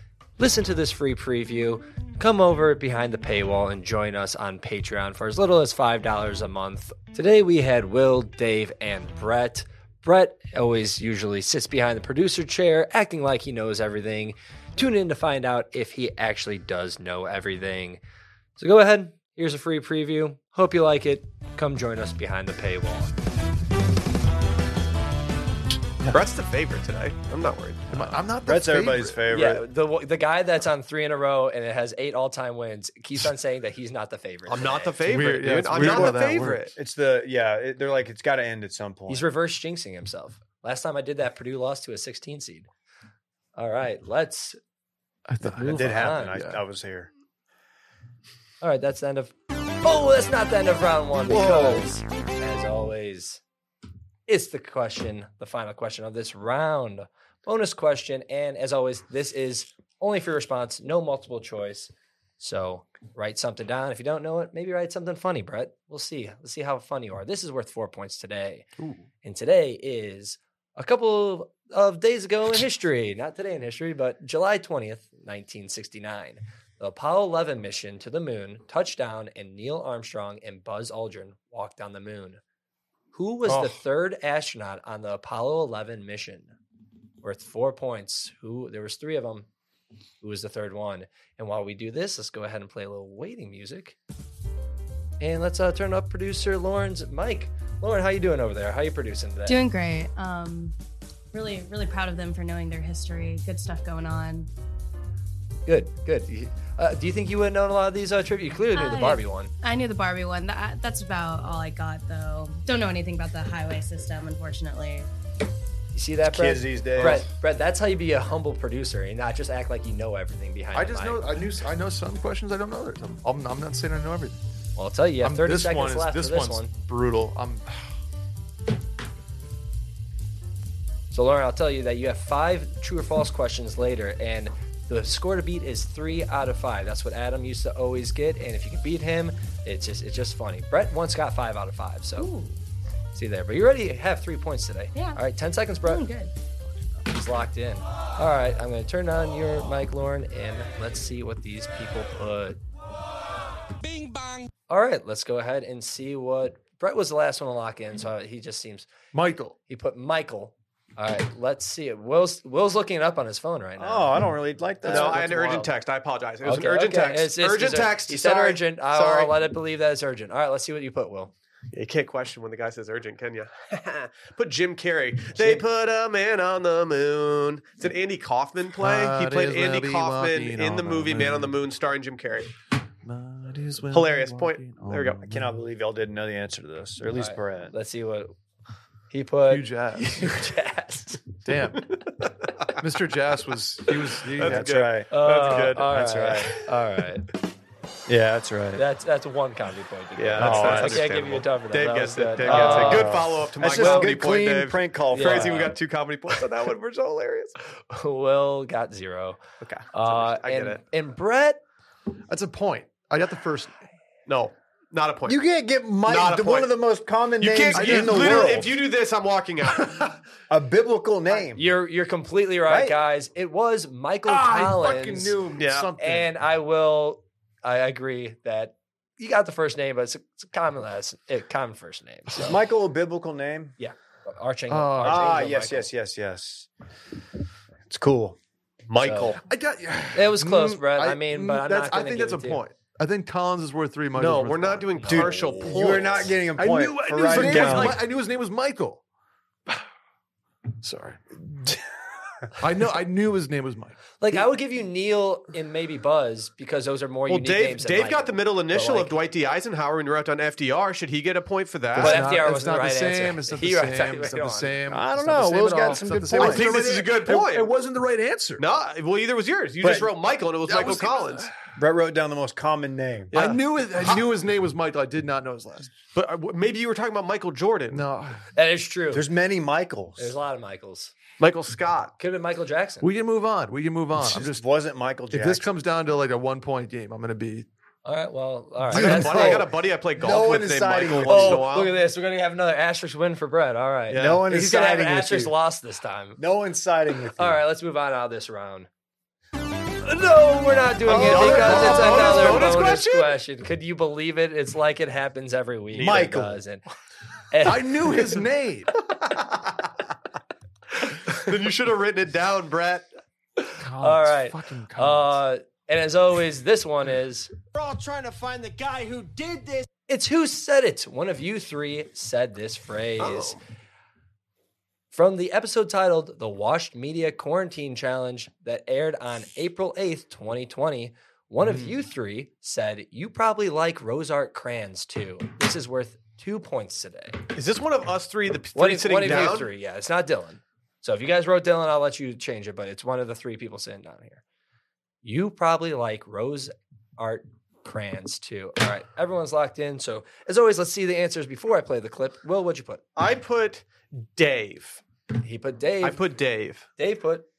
listen to this free preview, come over behind the paywall and join us on Patreon for as little as $5 a month. Today we had Will, Dave, and Brett. Brett always usually sits behind the producer chair, acting like he knows everything. Tune in to find out if he actually does know everything. So go ahead, here's a free preview. Hope you like it. Come join us behind the paywall. Brett's the favorite today. I'm not worried. Am I- I'm not the Brett's favorite. everybody's favorite. Yeah, the the guy that's on three in a row and it has eight all time wins keeps on saying that he's not the favorite. I'm not today. the favorite, weird. Yeah, dude. it's I'm weird how not the that favorite. It's the yeah. It, they're like it's got to end at some point. He's reverse jinxing himself. Last time I did that, Purdue lost to a 16 seed. All right, let's. I thought- Move it did happen. on. I, Yeah. I was here. All right, that's the end of. Oh, that's not the end of round one because, as always, it's the question, the final question of this round. Bonus question. And as always, this is only free response, no multiple choice. So write something down. If you don't know it, maybe write something funny, Brett. We'll see. Let's see how funny you are. This is worth four points today. And today is a couple of days ago in history, not today in history, but July 20th, 1969. The Apollo 11 mission to the moon touched down, and Neil Armstrong and Buzz Aldrin walked on the moon. Who was Oh. the third astronaut on the Apollo 11 mission? Worth four points. Who? There was three of them. Who was the third one? And while we do this, let's go ahead and play a little waiting music. And let's uh, turn up producer Lauren's mic. Lauren, how you doing over there? How you producing today? Doing great. Um, really, really proud of them for knowing their history. Good stuff going on. Good, good. You- Uh, do you think you would have known a lot of these uh, trivia? You clearly knew the I- Barbie one. I knew the Barbie one. That, that's about all I got, though. Don't know anything about the highway system, unfortunately. You see that, Brett? Kids these days. Brett, Brett, that's how you be a humble producer and not just act like you know everything behind. I the just mic. know I knew I know some questions. I don't know others. I'm, I'm, I'm not saying I know everything. Well, I'll tell you, you have I'm- 30 this seconds one is left this, for this one's one. brutal. I'm So, Lauren, I'll tell you that you have five true or false questions later, and the score to beat is three out of five. That's what Adam used to always get, and if you can beat him, it's just it's just funny. Brett once got five out of five, so see there. But you already have three points today. Yeah. Mm, All right, 10 seconds, Brett. Doing good. He's locked in. All right, I'm going to turn on your mic, Lauren, and let's see what these people put. Bing bong. All right, let's go ahead and see what Brett was the last one to lock in, so he just seems Michael. he put Michael. All right, let's see it. Will's Will's looking it up on his phone right now. Oh, I don't really like that. No, I had an That's urgent wild. text. I apologize. It was Okay, an urgent okay. text. It's- it's- urgent it's- text. You said Sorry. urgent. I'll, Sorry. I'll let it believe that it's urgent. All right, let's see what you put, Will. You can't question when the guy says urgent, can you? put Jim Carrey. They Jim- put a man on the moon. It's an Andy Kaufman play. he Might played as Andy well be Kaufman walking in the on the movie Man on the moon. Moon, starring Jim Carrey. Might as well Hilarious be point. walking There we go. on I cannot believe y'all didn't know the answer to this, or at least All Brett. Let's see what he the- put. Huge ass. Huge ass. Damn. Mr. Jass was he was he That's had- That's good. right. Oh, that's good. all That's right. right. All right. Yeah, that's right. That's that's one comedy point. to Yeah, get. that's, Oh, that's I can't give you a understandable. tough for that. Dave That gets was it. good. Dave gets it. Good Uh, follow up to my That's just a comedy good, point, clean Dave. prank call. Yeah. for Crazy, us. we got two comedy points on that one. We're so hilarious. Uh, Will got zero. Okay, Uh, I get and, it. And Brett, That's a point. I got the first. No, not a point. You can't get Not a Mike, the- point. one of the most common You names can't. you in the literally, world. if you do this, I'm walking out. a biblical name. you're you're completely right, Right. guys. It was Michael Ah, I Collins. fucking knew Yeah. something. And I will, I agree that you got the first name, but it's a, it's a common last, a common first name. So. Is Michael a biblical name? Archangel. Oh. Ah, Archangel yes, Michael. yes, yes, yes. It's cool. Michael. I got yeah. It was close, Mm, Brett. I mean, but I'm that's, not I gonna think give that's a it to you. point. I think Collins is worth three. Michael's no, worth we're not one. doing Dude, partial points. You are not getting a I point knew, I, for knew his writing name was, down. Mi- I knew his name was Michael. Sorry. I know. I knew his name was Mike. Like I would give you Neil and maybe Buzz because those are more Well, unique Dave, names. than Dave got the Michael. middle initial like- of Dwight D. Eisenhower, and you wrote on FDR. Should he get a point for that? But It's not- FDR it's wasn't not the right same. answer. It's not He the right- same. It's right not the on. same. I It's don't not the know. same Will's at all. got It's some not good the same. points. I think this is a good It- point. It wasn't the right answer. no, well, either was yours. You But- just wrote Michael, and it was That Michael was the- Collins. Brett wrote down the most common name. I knew it. I knew his name was Michael. I did not know his last. But uh, w- maybe you were talking about Michael Jordan. No, That is true. There's, There's many Michaels. a lot of Michaels. Michael Scott. Could have been Michael Jackson. we can move on. We can move on. It I'm just just wasn't Michael if Jackson. this comes down to like a one point game, I'm gonna be. all right. Well, all right. I got, a That's buddy, it. I got a buddy I play golf No one with is named siding Michael with once you. in a Oh, while. look at this. We're going to have another asterisk win for Brett. All right. Yeah. no one is He's going to have siding an with asterisk you. loss this time. No one's siding with you. All right. Let's move on out of this round. No, we're not doing it because it's Bonus, another bonus, bonus question? question? Could you believe it? It's like it happens every week. Michael. It doesn't. Eh, I knew his name. then you should have written it down, Brett. All right. Fucking Collins. Uh, and as always, this one is We're all trying to find the guy who did this. it's who said it. One of you three said this phrase. From the episode titled The Washed Media Quarantine Challenge that aired on April 8th, 2020, one of you three said, You probably like Rosart Crayons too. This is worth two points today. Is this one of us three, the p- One, three of- sitting one of down? you three, yeah. It's not Dylan. So if you guys wrote Dylan, I'll let you change it, but it's one of the three people sitting down here. You probably like Rose Art Crayons too. All right, everyone's locked in. So as always, let's see the answers before I play the clip. Will, what'd you put? I put Dave. He put Dave. I put Dave. Dave put.